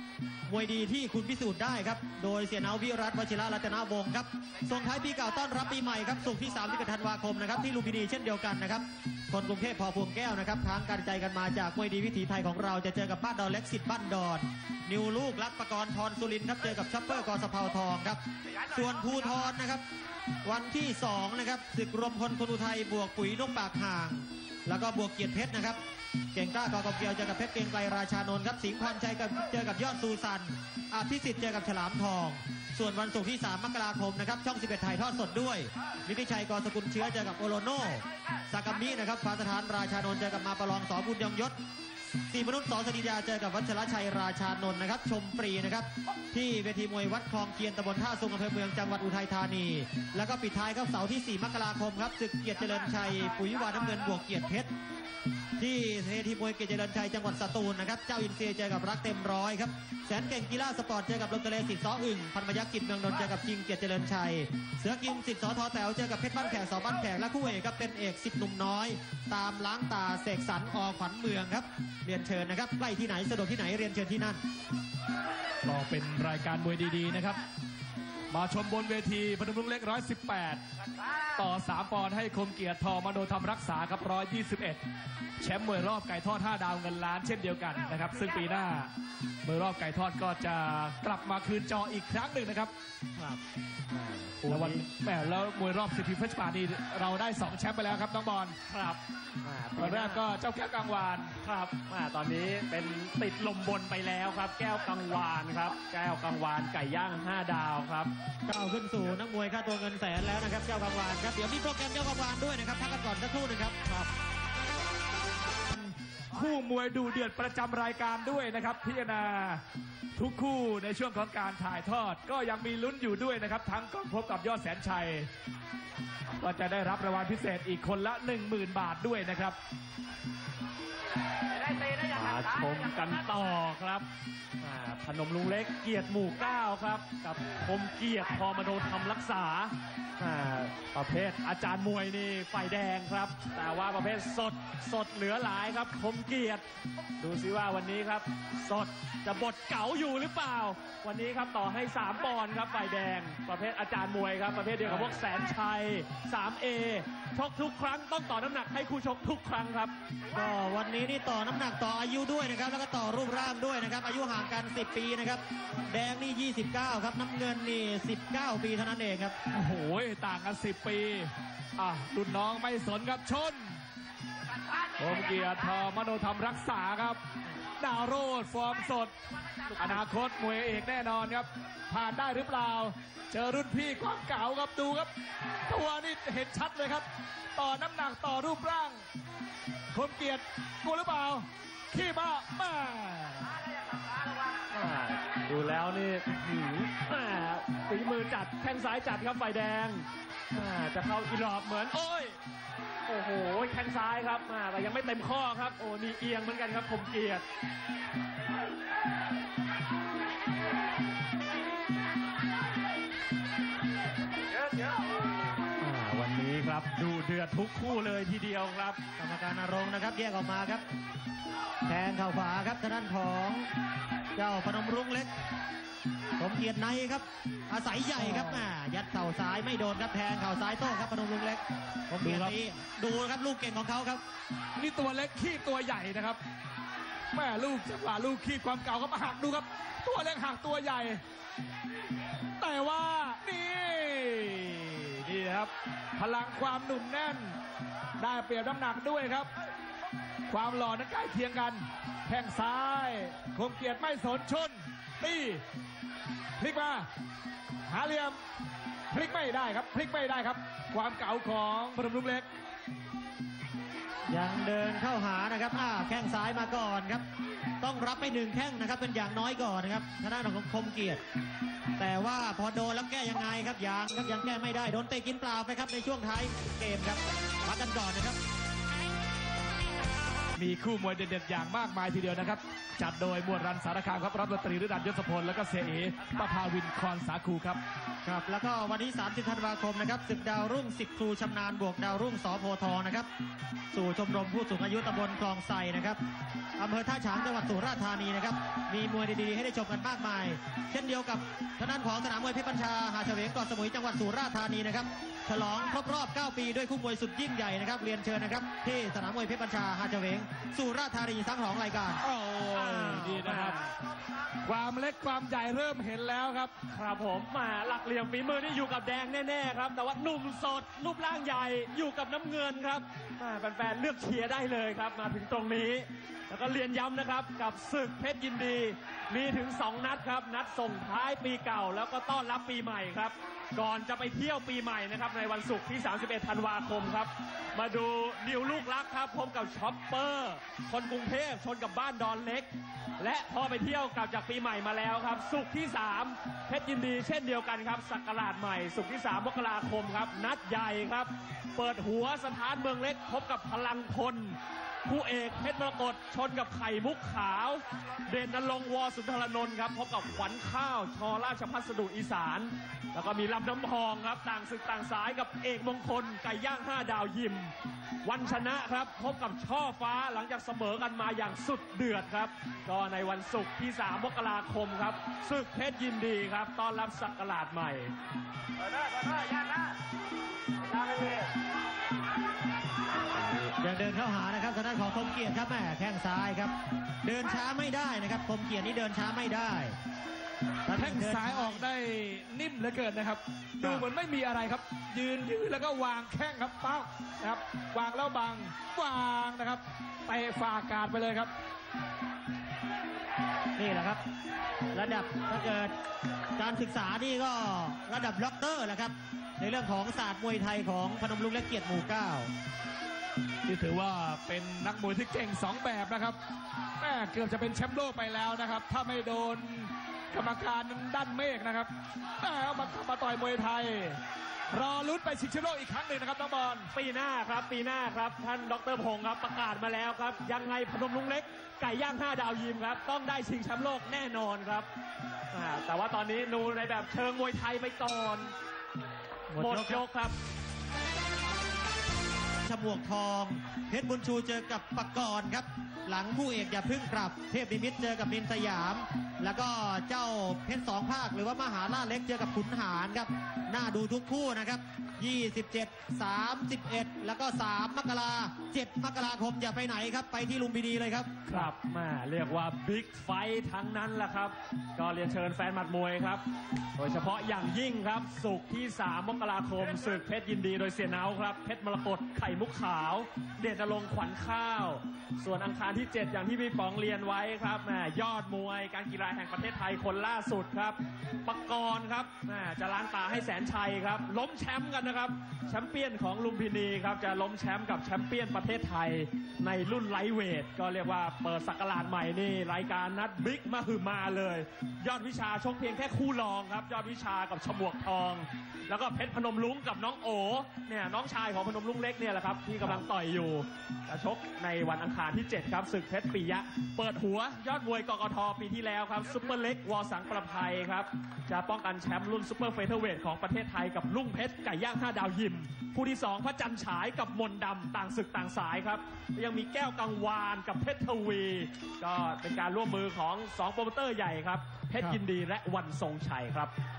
มวยดีที่คุณพิสูจน์ได้ครับ โดยเสียนาวิรัตวชิระรัตนาวงศ์ครับส่งท้ายปีเก่าต้อนรับปีใหม่ครับสุกร์ที่31ธันวาคมนะครับที่ลุมพินีเช่นเดียวกันนะครับคนกรุงเทพพอพวงแก้วนะครับค้างการใจกันมาจากมวยดีวิถีไทยของเราจะเจอกับบ้านดอนเล็กสิทธิ์บ้านดอนนิวลูกรักประกรณ์ทรสุรินทร์ครับเจอกับชัปเปอร์กอสะเพาทองครับส่วนภูทรนะครับ วันที่ 2 นะครับศึกรวมพลคนอุทัยบวกปุ๋ยนกปากห่าง แล้วก็บวกเกียรติเพชรนะครับ เก่งกล้ากอกเกียวเจอกับเพชรเกรียงไกรราชานนท์ครับสิงห์พรชัยกับเจอกับยอดซูซันอภิสิทธิ์เจอกับฉลามทอง ส่วนวันศุกร์ที่ 3 มกราคมนะครับช่อง 11 ถ่ายทอดสดด้วยนิติชัยกอสกุลเชื้อเจอกับโอโลโนซากามินะครับฟาสถานราชานนท์เจอกับมาประลองสอบุญยงยศ สี่มนุษย์สอสนิยาเจอกับวัชรชัยราชานนท์นะครับ ชมฟรีนะครับ ที่เวทีมวยวัดคลองเคียนตำบลท่าซุงอำเภอเมืองจังหวัดอุทัยธานี แล้วก็ปิดท้ายครับเสาร์ที่ 4 มกราคมครับศึกเกียรติเจริญชัย ปุ๋ยวาน้ำเงินบวกเกียรติเพชร ที่เวทีมวยเกียรติเจริญชัยจังหวัดสตูลนะครับ เจ้าอินทรียเจอกับรักเต็มร้อยครับ แสนเก่งกีฬาสปอร์ตเจอกับลมทะเลสิทธิ์ซ้ออึ่งพันพยักกิจเมืองนนท์เจอกับจิงเกียรติเจริญชัย เสือกิมสิทธิ์สอทอแต๋วเจอกับเพชรบ้านแขกสอบ้านแขกและคู่เอกครับเป็นเอกสิทธิ์หนุ่มน้อย ตามล้างตาเสกสรรอขวัญเมืองครับ เรียนเชิญนะครับใกล้ที่ไหนสะดวกที่ไหนเรียนเชิญที่นั่นก็เป็นรายการมวยดีๆนะครับ มาชมบนเวทีพนมรุ้งเล็ก 118 ต่อ 3 ปอนด์ให้คมเกียรติทอมโนธรรมรักษาครับ 121 แชมป์มวยรอบไก่ทอด5ดาวเงินล้านเช่นเดียวกันนะครับ ซึ่งปีหน้ามวยรอบไก่ทอดก็จะกลับมาคืนจออีกครั้งหนึ่งนะครับครับแล้ววันแหมแล้วมวยรอบสิบทีเฟสปานี่เราได้ 2 แชมป์ไปแล้วครับน้องบอลครับอ่าตอนแรกก็เจ้าแก้วกลางวานครับอ่าตอนนี้เป็นติดลมบนไปแล้วครับ แก้วกังวานครับ แก้วกังวานไก่ย่าง 5 ดาวครับก้าวขึ้นสู่นักมวยค่าตัวเงินแสนแล้วนะครับเจ้ากังวานครับเดี๋ยวมีโปรแกรมเจ้ากังวานด้วยนะครับพักกันก่อนสักครู่นึงครับ คู่มวยดูเดือดประจำรายการด้วยนะครับพิจารณาทุกคู่ในช่วงของการถ่ายทอด ก็ยังมีลุ้นอยู่ด้วยนะครับทั้งกองพบกับยอดแสนชัย ก็จะได้รับรางวัลพิเศษอีกคนละ 10,000 บาทด้วยนะครับ ชมกันต่อครับพนมลุงเล็กเกียรติหมู่เก้าครับ กับคมเกียรติพอมาโดนทำรักษา ประเภทอาจารย์มวยนี่ฝ่ายแดงครับ แต่ว่าประเภทสดสดเหลือหลายครับ คมเกียรติ ดูซิว่าวันนี้ครับ สดจะบดเก๋าอยู่หรือเปล่า วันนี้ครับต่อให้3ปอนครับฝ่ายแดง ประเภทอาจารย์มวยครับ ประเภทเดียวกับพวกแสนชัย 3A ชกทุกครั้งต้องต่อน้ำหนักให้คู่ชกทุกครั้งครับก็วันนี้นี่ต่อน้ำหนักต่ออายุด้วยนะครับแล้วก็ต่อรูปร่างด้วยนะครับ อายุห่างกัน 10 ปีนะครับ แดงนี่ 29 ครับ น้ำเงินนี่ 19 ปีเท่านั้นเองครับ โอ้โห ต่างกัน 10 ปี อะรุ่นน้องไม่สนครับชนโคมเกียรติทอมโนธรรมรักษาครับดาวโรดฟอร์มสด อนาคตมวยเอกแน่นอนครับ ผ่านได้หรือเปล่า เจอรุ่นพี่ความเก่าครับดูครับ ตัวนี่เห็นชัดเลยครับ ต่อน้ำหนักต่อรูปร่างคมเกียรติกลัวหรือเปล่า ขี้บ้ามาอ่าดูแล้วนี่หืมอ่าฝีมือจัดแข้งซ้ายจัดครับฝ่ายแดงอ่าจะเข้าอีหลอบเหมือนโอ้ยโอ้โหแข้งซ้ายครับอ่าแต่ยังไม่เต็มข้อครับ โอ้นี่เอียงเหมือนกันครับคมเกียรติ ทุกคู่เลยทีเดียวครับกรรมการนรงค์นะครับแยกออกมาครับแทงเข่าขวาครับทางด้านของเจ้าพนมรุ้งเล็กผมเกียรติในครับ อาศัยใหญ่ครับอ่ายัดเข่าซ้ายไม่โดนครับแทงเข่าซ้ายโต้ครับพนมรุ้งเล็กผมเกียรตินี้ดูครับลูกเก่งของเขาครับ นี่ตัวเล็กขี้ตัวใหญ่นะครับแม่ลูกจังหวะลูกขี้ความเก่าก็มาหักดูครับ ตัวเล็กหักตัวใหญ่ แต่ว่านี่นี่ครับ พลังความหนุ่มแน่น ได้เปรียบน้ำหนักด้วยครับ ความหล่อนั้นใกล้เคียงกันแข้งซ้ายคมเกียรติไม่สนชน ตีพลิกมา หาเหลี่ยม พลิกไม่ได้ครับ พลิกไม่ได้ครับ ความเก่าของพนมรุ้งเล็ก ยังเดินเข้าหานะครับอ่าแข้งซ้ายมาก่อนครับ ต้องรับไปหนึ่งแข้งนะครับ เป็นอย่างน้อยก่อนนะครับทางด้านของคมเกียรติ แต่ว่าพอโดนแล้วแก้ยังไงครับยังครับยังแก้ไม่ได้โดนเตะกินเปล่าไปครับในช่วงท้ายเกมครับพักกันก่อนนะครับ มีคู่มวยเด็ดๆอย่างมากมายทีเดียวนะครับ จัดโดยมวลรันสารคามครับรับดนตรีฤดันยศพลแล้วก็เสียเอประภาวินคอนสาคูครับครับแล้วก็วันที่30ธันวาคมนะครับศึกดาวรุ่งสิบครูชำนาญบวกดาวรุ่งสอโพทองนะครับ สู่ชมรมผู้สูงอายุตำบลคลองไทรนะครับอำเภอท่าฉางจังหวัดสุราษฎร์ธานีนะครับมีมวยดีๆให้ได้ชมกันมากมาย เช่นเดียวกับทางด้านของสนามมวยเพชรบัญชาหาดเฉวงเกาะสมุยจังหวัดสุราษฎร์ธานีนะครับฉลองครบรอบ 9 ปีด้วยคู่มวยสุดยิ่งใหญ่นะครับเรียนเชิญนะครับที่สนามมวยเพชรบัญชาหาดเฉวงสุราษฎร์ธานีทั้งสองรายการโอ้ยดีนะครับ ความเล็กความใหญ่เริ่มเห็นแล้วครับ ครับผมมาหลักเหลี่ยมฝีมือนี่อยู่กับแดงแน่ๆครับ แต่ว่าหนุ่มสดรูปร่างใหญ่อยู่กับน้ำเงินครับอ่าแฟนๆเลือกเชียร์ได้เลยครับ มาถึงตรงนี้ แล้วก็เรียนย้ำนะครับกับศึกเพชรยินดี มีถึง 2 นัดครับ นัดส่งท้ายปีเก่า แล้วก็ต้อนรับปีใหม่ครับ ก่อนจะไปเที่ยวปีใหม่นะครับในวันศุกร์ที่ 31 ธันวาคมครับ มาดูนิวลูกรักครับพบกับช็อปเปอร์ คนกรุงเทพชนกับบ้านดอนเล็ก และพอไปเที่ยวกลับจากปีใหม่มาแล้วครับสุกร์ที่ 3 เพชรยินดีเช่นเดียวกันครับสักราชใหม่สุกร์ที่ 3 มกราคมครับ นัดใหญ่ครับ เปิดหัวสถานเมืองเล็ก พบกับพลังพลผู้เอกเพชรมรกตชนกับไข่มุกขาว เด่นนรงวอสุนทรนนท์ครับพบกับขวัญข้าวชอราชพัสดุอีสาน แล้วก็มีลำน้ำพองครับ ต่างศึกต่างสายกับเอกมงคลไก่ย่างห้าดาวยิม วันชนะครับ พบกับช่อฟ้าหลังจากเสมอกันมาอย่างสุดเดือดครับ ก็ในวันศุกร์ที่ 3 มกราคมครับศึกเพชรยินดีครับต้อนรับสักราชใหม่ยังเดินเข้าหานะครับทางด้านของคมเกียรติครับแม่แข้งซ้ายครับ เดินช้าไม่ได้นะครับคมเกียรตินี่เดินช้าไม่ได้ แข้งซ้ายออกได้นิ่มเหลือเกินนะครับ ดูเหมือนไม่มีอะไรครับ ยืนยืนแล้วก็วางแข้งครับเป้านะครับ วางแล้วบังวางนะครับเตะฝากการดไปเลยครับ นี่แหละครับ ระดับถ้าเกิดการศึกษานี่ก็ระดับด็อกเตอร์แหละครับ ในเรื่องของศาสตร์มวยไทยของพนมลุกและเกียรติหมู่เก้าที่ถือว่าเป็นนักมวยที่เก่งสองแบบนะครับแม่เกือบจะเป็นแชมป์โลกไปแล้วนะครับ ถ้าไม่โดน กรรมการด้านเมฆนะครับแม่เอามามาต่อยมวยไทย รอลุ้นไปชิงแชมป์โลกอีกครั้งหนึ่งนะครับน้องบอลปีหน้าครับ ปีหน้าครับ ท่านดรพงศ์ครับประกาศมาแล้วครับ ยังไงพนมลุงเล็กไก่ย่าง5ดาวยิมครับ ต้องได้ชิงแชมป์โลกแน่นอนครับอ่าแต่ว่าตอนนี้ดูในแบบเชิงมวยไทยไปก่อนหมดยกครับฉมวกทอง เพชรบุญชูเจอกับปากรณ์ครับ หลังคู่เอกอย่าพึ่งกลับ เทพนิมิตเจอกับมินสยาม แล้วก็เจ้าเพชรสองภาคหรือว่ามหาล่าเล็กเจอกับขุนหารครับน่าดูทุกคู่นะครับ 27 31 แล้วก็ 3 มกรา7มกราคมอย่าไปไหนครับ ไปที่ลุมพินีเลยครับ ครับแมาเรียกว่าบิ๊กไฟทั้งนั้นแหละครับ ก็เรียนเชิญแฟนหมัดมวยครับ โดยเฉพาะอย่างยิ่งครับสุกร์ที่ 3 มกราคมศึกเพชรยินดีโดยเสียเนาครับ เพชรมรกตไข่มุกขาว เดชนรงค์ขวัญข้าว ส่วนอังคารที่ 7 อย่างที่พี่ป๋องเรียนไว้ครับแหมยอดมวย การกีฬาแห่งประเทศไทยคนล่าสุดครับปกรณ์ครับแหมจะล้างตาให้แสนชัยครับล้มแชมป์กันนะครับแชมเปี้ยนของลุมพินีครับจะล้มแชมป์กับแชมเปี้ยนประเทศไทยในรุ่นไลท์เวท ก็เรียกว่าเปิดสักราชใหม่นี่รายการนัดบิ๊กมาคือมาเลย ยอดวิชาชกเพียงแค่คู่รองครับ ยอดวิชากับฉมวกทอง แล้วก็เพชรพนมลุงกับน้องโอเนี่ยน้องชายของพนมลุงเล็กเนี่ยแหละครับที่กำลังต่อยอยู่จะชกในวันอังคารที่ 7 ครับศึกเพชรปิยะ เปิดหัวยอดมวยกกทปีที่แล้วครับซุปเปอร์เล็กวอสังประภัยครับจะป้องกันแชมป์รุ่นซุปเปอร์เฟเธอร์เวทของประเทศไทยกับลุงเพชรไก่ย่าง5ดาวยิมคู่ที่2พระจันทร์ฉายกับมนต์ดำต่างศึกต่างสายครับ ยังมีแก้วกังวานกับเพชรทวี ก็เป็นการร่วมมือของ2โปรโมเตอร์ใหญ่ครับเพชรยินดีและวันทรงชัยครับ